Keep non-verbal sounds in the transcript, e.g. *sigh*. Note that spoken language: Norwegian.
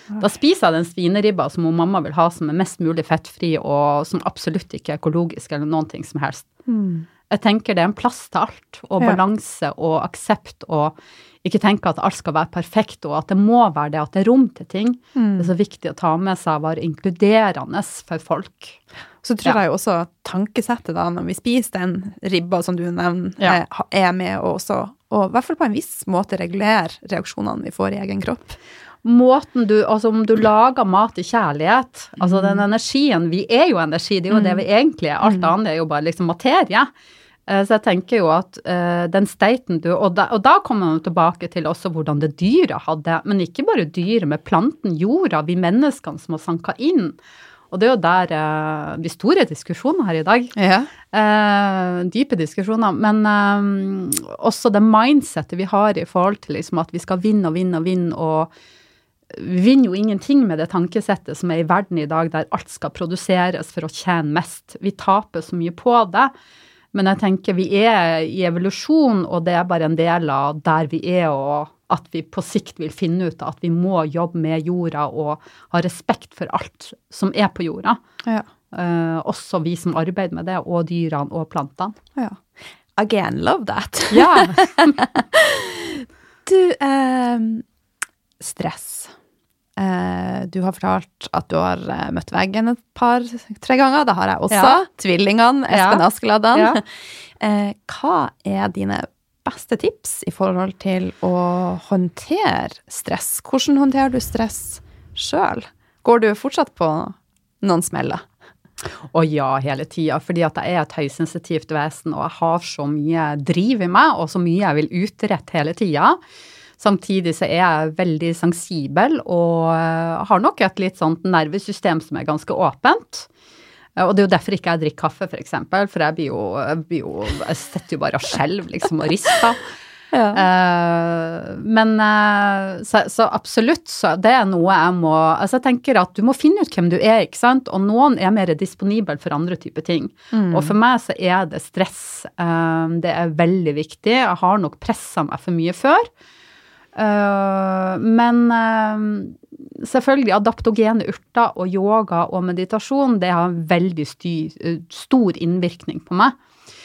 Da spiser jeg den svineribba som mamma vil ha, som er mest mulig fettfri, og som absolutt ikke er økologisk eller noen ting som helst. Jeg tenker det er en plass til alt, og balanse og aksept, og ikke tenke at alt skal være perfekt, og at det må være det, at det er rom til ting. Mm. Det er så viktig å ta med seg å være inkluderende for folk. Så tror Ja. jeg også tankesettet da, når vi spiser den ribba som du nevner, Ja. eh, er med og også, og i hvert fall på en viss måte regulere reaksjonene vi får i egen kropp. Måten du, altså om du lager mat i kjærlighet, altså den energien, vi er jo energi, det er jo det vi egentlig er, alt annet er jo bare liksom materie. Eh, Så jeg tenker jo at uh, den steiten du Og da, og da kommer man tilbake til også hvordan det dyret hadde, men ikke bare dyret, med planten, jorda, vi menneskene som har sanka inn. Og det er jo der uh, de store diskusjonene her i dag. Ja. Uh, dype diskusjoner, men uh, også det mindsettet vi har i forhold til liksom at vi skal vinne og vinne og vinne, og vi vinner jo ingenting med det tankesettet som er i verden i dag, der alt skal produseres for å tjene mest. Vi taper så mye på det. Men jeg tenker vi er i evolusjon, og det er bare en del av der vi er, og at vi på sikt vil finne ut at vi må jobbe med jorda og ha respekt for alt som er på jorda. Ja. Uh, også vi som arbeider med det, og dyrene og plantene. ja. Again, love that. Ja. *laughs* Du, uh, stress. Eh, du har fortalt at du har eh, møtt veggen et par-tre ganger. Det har jeg også. Ja. Tvillingene, Espen Ja. Askeladden. *laughs* Ja. Eh, hva er dine beste tips i forhold til å håndtere stress? Hvordan håndterer du stress sjøl? Går du fortsatt på noen smeller? Å ja, hele tida. Fordi at jeg er et høysensitivt vesen, og jeg har så mye driv i meg, og så mye jeg vil utrette hele tida. Samtidig så er jeg veldig sensibel og eh, har nok et litt sånt nervesystem som er ganske åpent. Eh, Og det er jo derfor ikke jeg drikker kaffe, for eksempel, for jeg blir jo, jeg, blir jo, jeg sitter jo bare og skjelver, liksom, og rister. *laughs* Eh, men uh, så, så absolutt, så det er noe jeg må Altså, jeg tenker at du må finne ut hvem du er, ikke sant, og noen er mer disponibel for andre typer ting. Og for meg så er det stress. Uh, det er veldig viktig. Jeg har nok pressa meg for mye før. Eh, men uh, selvfølgelig adaptogene urter og yoga og meditasjon, det har en veldig sty, eh, stor innvirkning på meg.